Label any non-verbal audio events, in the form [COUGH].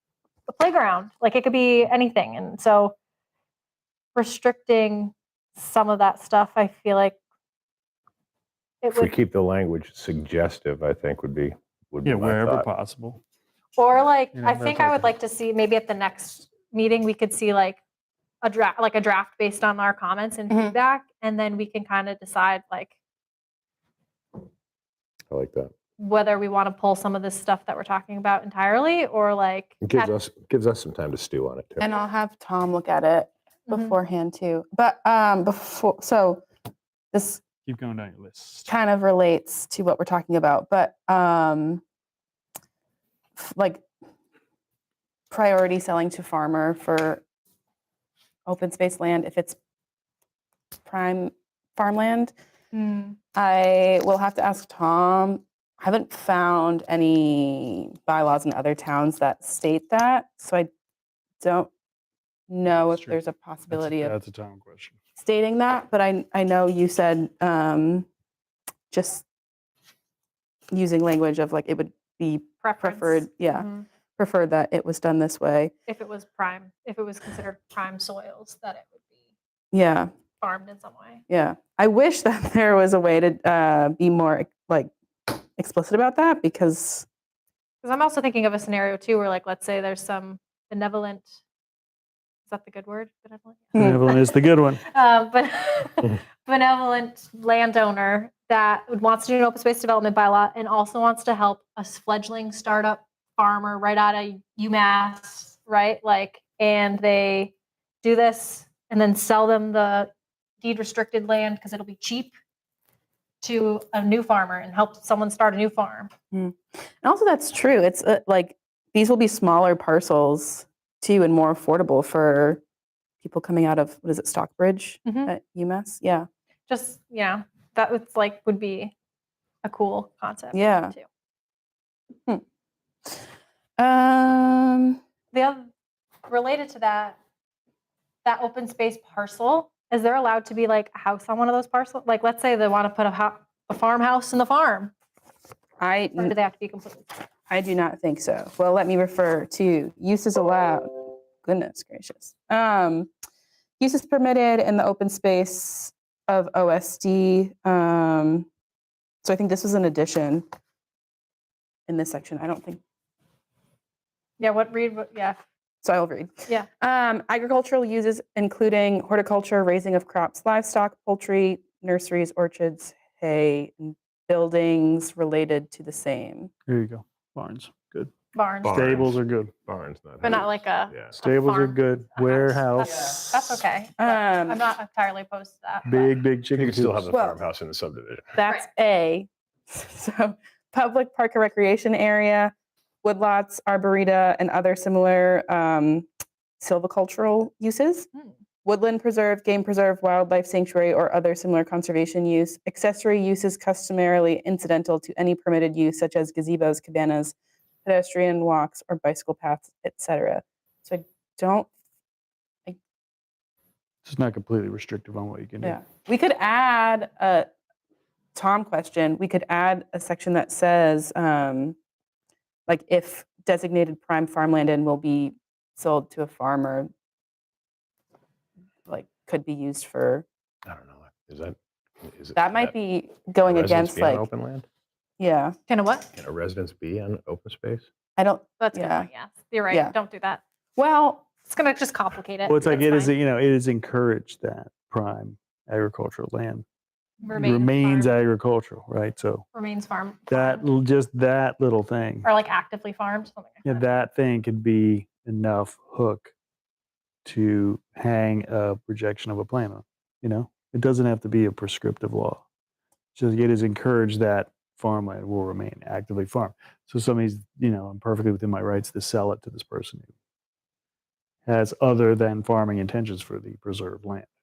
a playground, like it could be anything. And so restricting some of that stuff, I feel like it If we would, keep the language suggestive, I think would be, would be Yeah, my wherever thought. possible. or like you know, I that think type I of would thing. like to see maybe at the next meeting we could see like a draft, like a draft based on our comments and Mhm. feedback, and then we can kind of decide like I like that. whether we want to pull some of this stuff that we're talking about entirely or like It gives at- us, gives us some time to stew on it too. And I'll have Tom look at it Mhm. beforehand too. But um before so this Keep going down your list. kind of relates to what we're talking about, but um f- like priority selling to farmer for open space land if it's prime farmland. I will have to ask Tom. I haven't found any bylaws in other towns that state that, so I don't know That's if true. there's a That's a- possibility of That's a town question. stating that, but I, I know you said um, just using language of like it would be preference. preferred, yeah, Mhm. preferred that it was done this way. If it was prime, if it was considered prime soils, that it would be Yeah, farmed in some way. yeah. I wish [LAUGHS] that there was a way to uh, be more like explicit about that because Because I'm also thinking of a scenario too where like let's say there's some benevolent is that the good word? Benevolent? Mm. Benevolent is the good one. um, but [LAUGHS] benevolent landowner that would- wants to do an open space development bylaw and also wants to help a s- fledgling startup farmer right out of UMass, right? Like, and they do this and then sell them the deed restricted land because it'll be cheap to a new farmer and help someone start a new farm. And also, that's true. It's uh, like these will be smaller parcels too, and more affordable for people coming out of what is it, Stockbridge Mhm. at UMass? Yeah, Just you know, that would like would be a cool concept. yeah. Hmm. too. Um, the other related to that that open space parcel is there allowed to be like a house on one of those parcels like let's say they want to put a, ho- a farmhouse in the farm I or do they have to be completely I do not think so. Well, let me refer to uses allowed. Goodness gracious. Um, uses permitted in the open space of OSD. Um, so I think this was an addition in this section. I don't think yeah what read what, yeah So I'll read. Yeah. Um, agricultural uses including horticulture, raising of crops, livestock, poultry, nurseries, orchards, hay, and buildings related to the same. Here you go. Barns, good. barns Barn. Stables are good. Barns, not. but not houses. like a, Yeah. Stables are farm, good. a Warehouse. That's, that's okay but Um, i'm not entirely opposed to that but- Big, big You chicken could still have a coops. Well- farmhouse in the subdivision. That's A. [LAUGHS] So public park and recreation area, woodlots, arboreta, and other similar um, silvicultural uses. Hmm. Woodland preserve, game preserve, wildlife sanctuary, or other similar conservation use. Accessory uses customarily incidental to any permitted use, such as gazebos, cabanas, pedestrian walks, or bicycle paths, etc. So I don't. It's not completely restrictive on what you can do. Yeah. We could add a Tom question. We could add a section that says, um, like, if designated prime farmland and will be sold to a farmer, like, could be used for. I don't know. Is that? Is it- That might can be going residents against, be on like, Open land? yeah. kind of what Can a residence be on open space? I don't. that's a good Yeah. point, yeah you're right Yeah. don't do that Well, it's gonna just complicate it Well, it's like it That's is, fine. you know, it is encouraged that prime agricultural land Remain remains farm, agricultural, right? So remains farm that, farmed, l- just that little thing, or like actively farmed something like yeah, that. that thing could be enough hook to hang a rejection of a plan on, you know? It doesn't have to be a prescriptive law. So it is encouraged that farmland will remain actively farmed. So somebody's, you know, I'm perfectly within my rights to sell it to this person who has other than farming intentions for the preserved land.